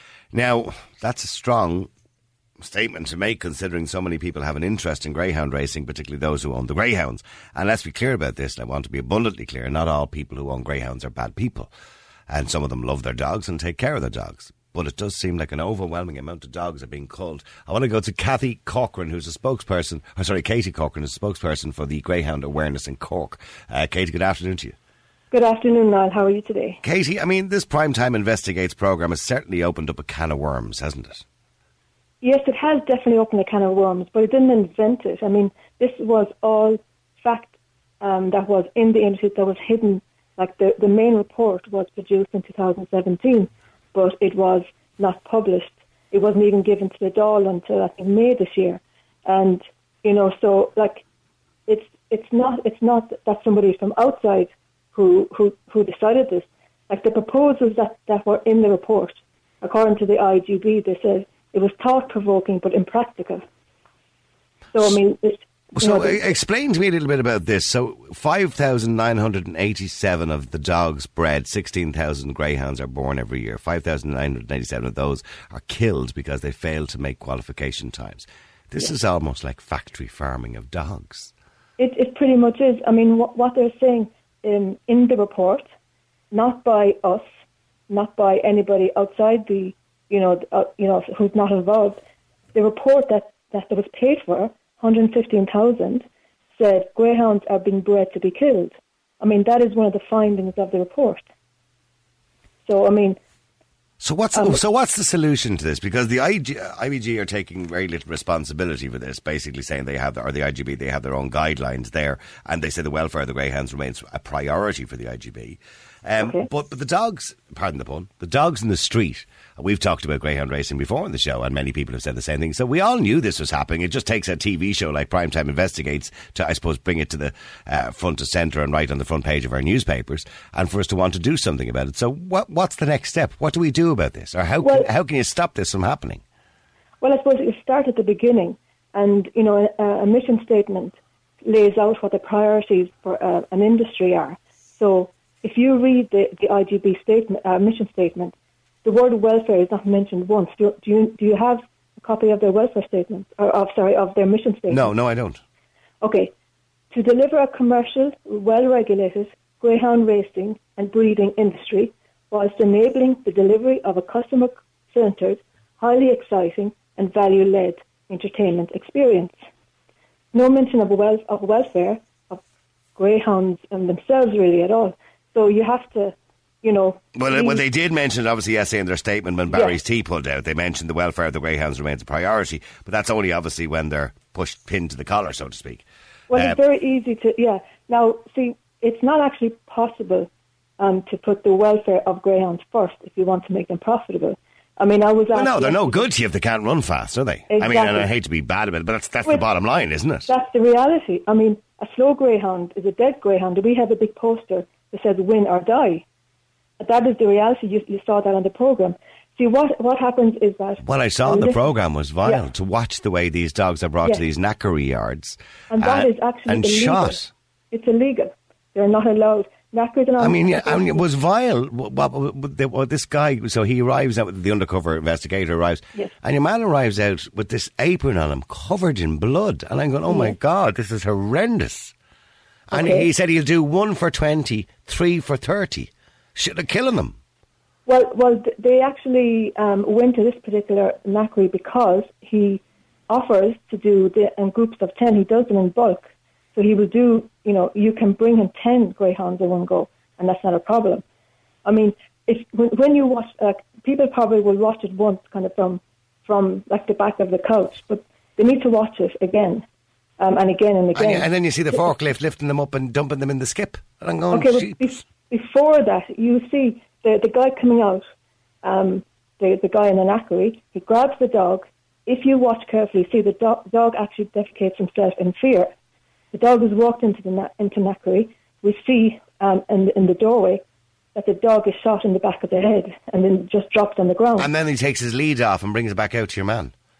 Now, that's a strong statement to make considering so many people have an interest in greyhound racing, particularly those who own the greyhounds. And let's be clear about this, and I want to be abundantly clear not all people who own greyhounds are bad people. And some of them love their dogs and take care of their dogs. But it does seem like an overwhelming amount of dogs are being culled. I want to go to Kathy Corcoran, who's a spokesperson, or sorry, Katie Corcoran, is a spokesperson for the Greyhound Awareness in Cork. Uh, Katie, good afternoon to you. Good afternoon, Niall. How are you today? Katie, I mean, this Primetime Investigates programme has certainly opened up a can of worms, hasn't it? Yes, it has definitely opened a can of worms, but it didn't invent it. I mean, this was all fact um, that was in the industry that was hidden. Like the, the main report was produced in 2017, but it was not published. It wasn't even given to the Dáil until I think May this year. And, you know, so like it's it's not it's not that somebody from outside who who, who decided this. Like the proposals that, that were in the report, according to the IGB, they said it was thought provoking but impractical. So I mean, it's, So know, explain to me a little bit about this. So 5,987 of the dogs bred, 16,000 greyhounds are born every year. 5,987 of those are killed because they fail to make qualification times. This is almost like factory farming of dogs. It, it pretty much is. I mean, what, what they're saying in, in the report, not by us, not by anybody outside the, you know, uh, you know, who's not involved. The report that that was paid for, 115,000, said greyhounds are being bred to be killed. I mean, that is one of the findings of the report. So, I mean, So what's Um, so what's the solution to this? Because the IG, IBG are taking very little responsibility for this, basically saying they have, or the IGB, they have their own guidelines there, and they say the welfare of the greyhounds remains a priority for the IGB. Um, Okay. But but the dogs, pardon the pun, the dogs in the street. We've talked about greyhound racing before on the show, and many people have said the same thing. So we all knew this was happening. It just takes a TV show like Primetime Investigates to, I suppose, bring it to the uh, front to centre and right on the front page of our newspapers, and for us to want to do something about it. So what what's the next step? What do we do about this, or how Well- can, how can you stop this from happening? Well, I suppose you start at the beginning, and you know, a, a mission statement lays out what the priorities for uh, an industry are. So, if you read the, the IGB statement, uh, mission statement, the word welfare is not mentioned once. Do, do you do you have a copy of their welfare statement, or of sorry, of their mission statement? No, no, I don't. Okay. To deliver a commercial, well regulated greyhound racing and breeding industry whilst enabling the delivery of a customer centred, highly exciting and value led entertainment experience. No mention of, wel- of welfare, of greyhounds and themselves really at all. So you have to, you know. Well, uh, read- well, they did mention it, obviously, yes, in their statement when Barry's tea pulled out. They mentioned the welfare of the greyhounds remains a priority, but that's only obviously when they're pushed pinned to the collar, so to speak. Well, Um, it's very easy to, yeah. Now, see, it's not actually possible um, to put the welfare of greyhounds first if you want to make them profitable. I mean, I was Well, no, they're no good to you if they can't run fast, are they? I mean, and I hate to be bad about it, but that's, that's Well, the bottom line, isn't it? That's the reality. I mean, a slow greyhound is a dead greyhound. We have a big poster that says "win or die." That is the reality. You, you saw that on the program. See, what what happens is that What I saw in the programme was vile Yeah. to watch the way these dogs are brought Yeah. to these knackery yards and that uh, is actually and illegal. shot. It's illegal. They're not allowed. I mean, yeah, I mean, it was vile. What, this guy, so he arrives out, the undercover investigator arrives, Yes. and your man arrives out with this apron on him, covered in blood. And I'm going, oh my Yes. God, this is horrendous. And Okay. he said he'll do one for 20, three for 30. Should have killing them. Well, well, they actually um, went to this particular knackery because he offers to do the in groups of ten. He does them in bulk, so he will do. You know, you can bring him ten greyhounds in one go, and that's not a problem. I mean, if when, when you watch, uh, people probably will watch it once, kind of from from like the back of the couch, but they need to watch it again um, and again and And, again. you- and then you see the forklift lifting them up and dumping them in the skip. And I'm going, Okay, "Gee, but be- before that, you see the the guy coming out, um, the the guy in the knackery. He grabs the dog. If you watch carefully, you see the dog, dog actually defecates himself in fear. The dog is walked into the na- into knackery. we see um, in, in the doorway that the dog is shot in the back of the head and then just dropped on the ground. And then he takes his lead off and brings it back out to your man.